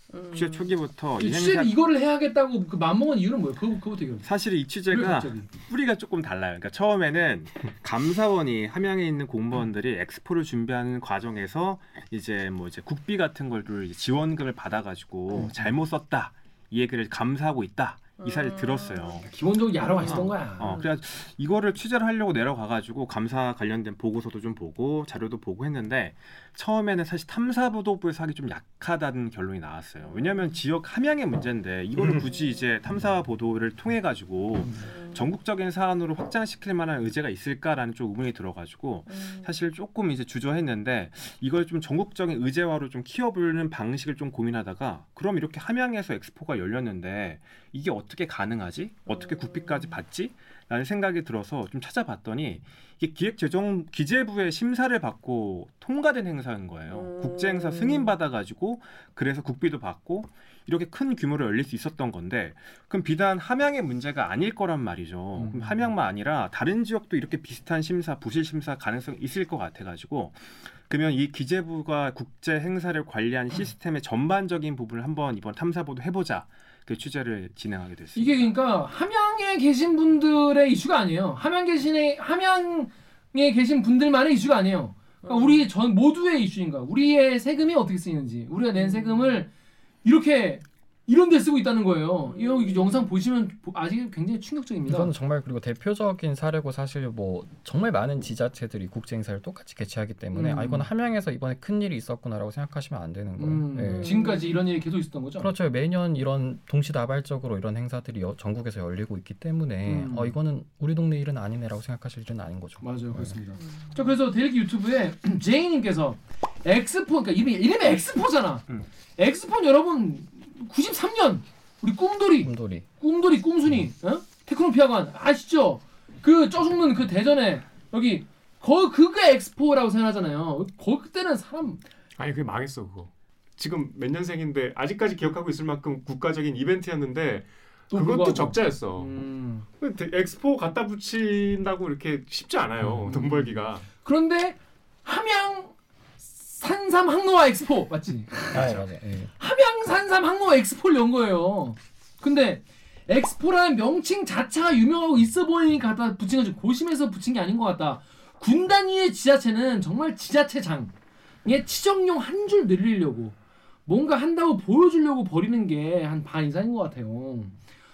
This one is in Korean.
음. 취재 초기부터 이 취재를 행사 이거를 해야겠다고 그 맘먹은 이유는 뭐예요? 그거 그거부터 얘기해. 사실 이왜 취재가? 뿌리가 조금 달라요. 그러니까 처음에는 감사원이 함양에 있는 공무원들이 엑스포를 준비하는 과정에서 이제 뭐 이제 국비 같은 걸를 지원금을 받아가지고 음. 잘못 썼다 이 얘기를 감사하고 있다 이 사실 음. 들었어요. 기본적으로 야라와 있었던 거야. 어, 그래 이거를 취재를 하려고 내려가가지고 감사 관련된 보고서도 좀 보고 자료도 보고 했는데 처음에는 사실 탐사보도부에서 하기 좀 약하다는 결론이 나왔어요. 왜냐하면 지역 함양의 문제인데 이거를 굳이 이제 탐사 보도를 통해 가지고 음. 전국적인 사안으로 확장시킬 만한 의제가 있을까라는 좀 의문이 들어가지고 음. 사실 조금 이제 주저했는데 이걸 좀 전국적인 의제화로 좀 키워보는 방식을 좀 고민하다가 그럼 이렇게 함양에서 엑스포가 열렸는데 이게 어떻게 가능하지? 어떻게 음. 국비까지 받지? 라는 생각이 들어서 좀 찾아봤더니 이게 기획재정 기재부의 심사를 받고 통과된 행사인 거예요. 음. 국제 행사 승인 받아가지고 그래서 국비도 받고 이렇게 큰 규모로 열릴 수 있었던 건데 그럼 비단 함양의 문제가 아닐 거란 말이죠. 음. 그럼 함양만 아니라 다른 지역도 이렇게 비슷한 심사, 부실 심사 가능성이 있을 것 같아가지고 그러면 이 기재부가 국제 행사를 관리한 시스템의 전반적인 부분을 한번 이번 탐사보도 해보자. 그 취재를 진행하게 됐습니다. 이게 그러니까 함양에 계신 분들의 이슈가 아니에요. 함양 계신의 함양에 계신 분들만의 이슈가 아니에요. 그러니까 음. 우리 전 모두의 이슈인 거야. 우리의 세금이 어떻게 쓰이는지, 우리가 낸 세금을 이렇게 이런 데 쓰고 있다는 거예요. 이거 이 영상 보시면 보- 아직 굉장히 충격적입니다. 이거는 정말 그리고 대표적인 사례고 사실 뭐 정말 많은 지자체들이 국제 행사를 똑같이 개최하기 때문에 음. 아 이건 함양에서 이번에 큰 일이 있었구나라고 생각하시면 안 되는 거예요. 음, 예. 지금까지 이런 일이 계속 있었던 거죠. 그렇죠. 매년 이런 동시다발적으로 이런 행사들이 여- 전국에서 열리고 있기 때문에 음. 어 이거는 우리 동네 일은 아니네라고 생각하실 일은 아닌 거죠. 맞아요, 그렇습니다. 음. 자, 그래서 데일기 유튜브에 제이님께서 엑스포, 그러니까 이름이 이름이 엑스포잖아. 음. 엑스포 는 여러분 93년 우리 꿈돌이 꿈돌이. 꿈돌이 꿈순이 어? 테크노피아관 아시죠? 그 쪄죽는 그 대전에 여기 거 그게 엑스포라고 생각하잖아요. 거 그때는 사람 아니 그게 망했어 그거. 지금 몇 년생인데 아직까지 기억하고 있을 만큼 국가적인 이벤트였는데 또 그것도. 적자였어. 음. 엑스포 갖다 붙인다고 이렇게 쉽지 않아요 음. 돈 벌기가. 그런데 함양 산삼 항로와 엑스포 맞지? 아 맞아. 예. 함양 산삼 항로 엑스포를 연 거예요. 근데 엑스포라는 명칭 자체가 유명하고 있어 보이니까 갖다 붙인 거지 고심해서 붙인 게 아닌 것 같다. 군 단위의 지자체는 정말 지자체장에 치정용 한 줄 늘리려고 뭔가 한다고 보여주려고 버리는 게 한 반 이상인 것 같아요.